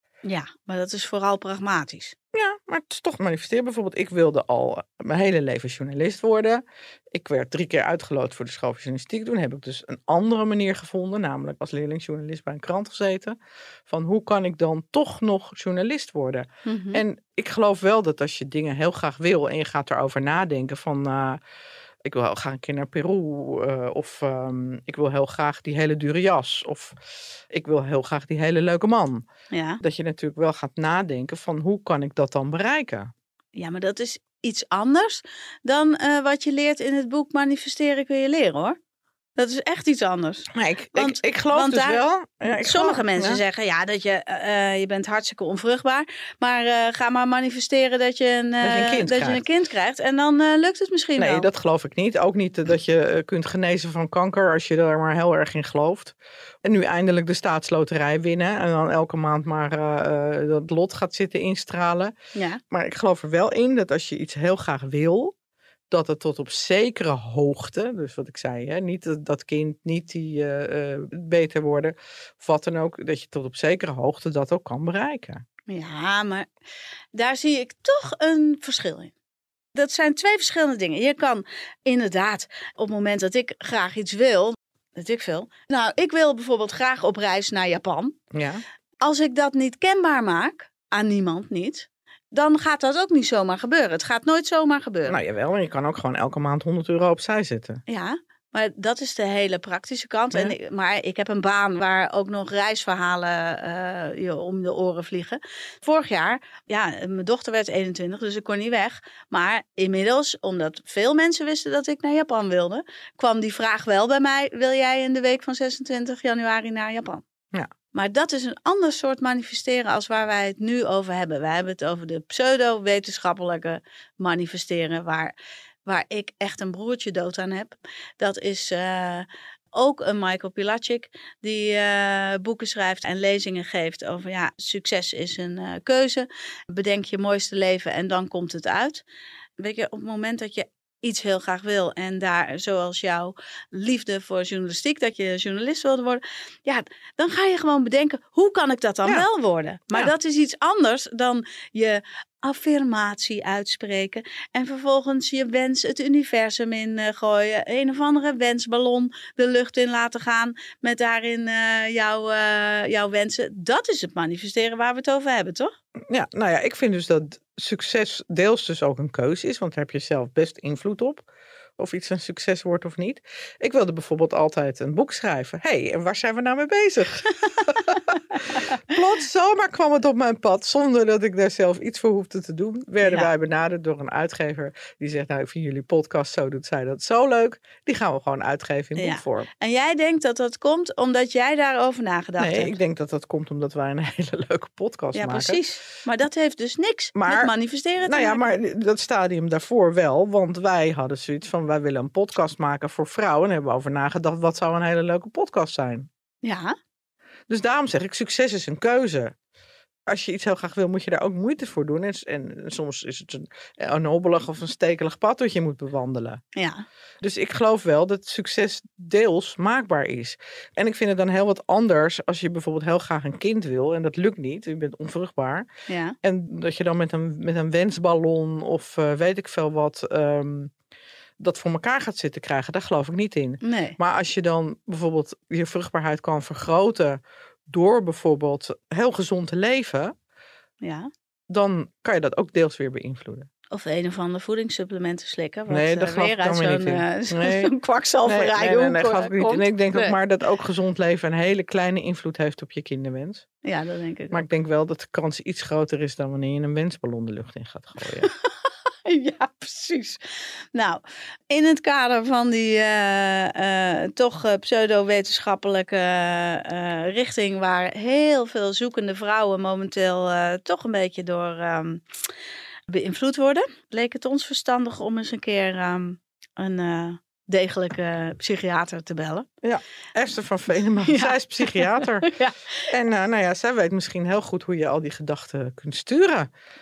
Ja, maar dat is vooral pragmatisch. Ja, maar het is toch manifesteren. Bijvoorbeeld, ik wilde al eh, mijn hele leven journalist worden. Ik werd drie keer uitgeloot voor de school van journalistiek. Toen heb ik dus een andere manier gevonden, namelijk als leerlingjournalist bij een krant gezeten. Van hoe kan ik dan toch nog journalist worden? Mhm. En ik geloof wel dat als je dingen heel graag wil en je gaat erover nadenken van... eh, ik wil heel graag een keer naar Peru. eh, of ehm, ik wil heel graag die hele dure jas. Of ik wil heel graag die hele leuke man. ja. Dat je natuurlijk wel gaat nadenken van hoe kan ik dat dan bereiken? ja, maar dat is iets anders dan eh, wat je leert in het boek Manifesteren kun je leren hoor. Dat is echt iets anders. Maar ik, Want- ik, ik geloof want dus daar- wel. ja, ik Sommige geloof- mensen ja. zeggen ja, dat je, eh, je bent hartstikke onvruchtbaar. Maar eh, ga maar manifesteren dat je een, Dat je een kind dat je krijgt. een kind krijgt. En dan lukt het misschien Nee, wel. dat geloof ik niet. Ook niet dat je kunt genezen van kanker als je daar maar heel erg in gelooft. En nu eindelijk de staatsloterij winnen. En dan elke maand maar dat lot gaat zitten instralen. Ja, Maar ik geloof er wel in dat als je iets heel graag wil, dat het tot op zekere hoogte, dus wat ik zei, hè, niet dat, dat kind, niet die eh, eh, beter worden, of wat dan ook, dat je tot op zekere hoogte dat ook kan bereiken. ja, maar daar zie ik toch een verschil in. Dat zijn twee verschillende dingen. Je kan inderdaad, op het moment dat ik graag iets wil, dat ik veel. Nou, ik wil bijvoorbeeld graag op reis naar Japan. Ja, Als ik dat niet kenbaar maak, aan niemand niet, dan gaat dat ook niet zomaar gebeuren. Het gaat nooit zomaar gebeuren. nou jawel, en je kan ook gewoon elke maand 100 euro opzij zetten. Ja, maar dat is de hele praktische kant. Ja. En maar ik heb een baan waar ook nog reisverhalen eh, je om de oren vliegen. Vorig jaar, ja, mijn dochter werd 21, dus ik kon niet weg. Maar inmiddels, omdat veel mensen wisten dat ik naar Japan wilde, kwam die vraag wel bij mij: wil jij in de week van 26 januari naar Japan? Ja. Maar dat is een ander soort manifesteren als waar wij het nu over hebben. Wij hebben het over de pseudo-wetenschappelijke manifesteren, waar, waar ik echt een broertje dood aan heb. Dat is eh, ook een Michael Pilacic die eh, boeken schrijft en lezingen geeft over ja, succes is een eh, keuze. Bedenk je mooiste leven en dan komt het uit. Weet je, op het moment dat je iets heel graag wil en daar, zoals jouw liefde voor journalistiek, dat je journalist wilde worden, ja, dan ga je gewoon bedenken, hoe kan ik dat dan Ja. wel worden? Maar Ja. dat is iets anders dan je affirmatie uitspreken en vervolgens je wens het universum in eh, gooien, een of andere wensballon de lucht in laten gaan met daarin eh, jouw, eh, jouw wensen. Dat is het manifesteren waar we het over hebben, toch? Ja, nou ja, ik vind dus dat succes deels dus ook een keuze is, want daar heb je zelf best invloed op. Of iets een succes wordt of niet. Ik wilde bijvoorbeeld altijd een boek schrijven. Hé, hey, en waar zijn we nou mee bezig? Plots zomaar kwam het op mijn pad, zonder dat ik daar zelf iets voor hoefde te doen. Werden Ja. wij benaderd door een uitgever die zegt, nou ik vind jullie podcast zo doet zij dat zo leuk. Die gaan we gewoon uitgeven in Ja. boekvorm. En jij denkt dat dat komt omdat jij daarover nagedacht Nee, hebt. ik denk dat dat komt omdat wij een hele leuke podcast ja, maken. precies. Maar dat heeft dus niks Maar- met manifesteren te Nou ja, maken. maar dat stadium daarvoor wel. Want wij hadden zoiets van, wij willen een podcast maken voor vrouwen. En hebben we over nagedacht, wat zou een hele leuke podcast zijn? Ja, Dus daarom zeg ik, succes is een keuze. Als je iets heel graag wil, moet je daar ook moeite voor doen. En, en soms is het een, een hobbelig of een stekelig pad dat je moet bewandelen. ja. Dus ik geloof wel dat succes deels maakbaar is. En ik vind het dan heel wat anders als je bijvoorbeeld heel graag een kind wil. En dat lukt niet, je bent onvruchtbaar. ja. En dat je dan met een, met een wensballon of eh, weet ik veel wat, ehm, dat voor elkaar gaat zitten krijgen, daar geloof ik niet in. Nee. Maar als je dan bijvoorbeeld je vruchtbaarheid kan vergroten door bijvoorbeeld heel gezond te leven, Ja. dan kan je dat ook deels weer beïnvloeden. Of een of andere voedingssupplementen slikken. Wat Nee, eh, dat weer uit zo'n eh, zo'n Nee. zo'n kwakzalverij nee, nee, nee, nee, eh, ik niet. En ik denk ook Nee. maar dat ook gezond leven een hele kleine invloed heeft op je kinderwens. Ja, dat denk ik Maar ik denk wel dat de kans iets groter is dan wanneer je een wensballon de lucht in gaat gooien. Ja, precies. Nou, in het kader van die eh, eh, toch eh, pseudo-wetenschappelijke richting waar heel veel zoekende vrouwen momenteel toch een beetje door ehm, beïnvloed worden, leek het ons verstandig om eens een keer ehm, een degelijke psychiater te bellen. Esther van Venema, Ja. zij is psychiater. ja. En nou ja, zij weet misschien heel goed hoe je al die gedachten kunt sturen.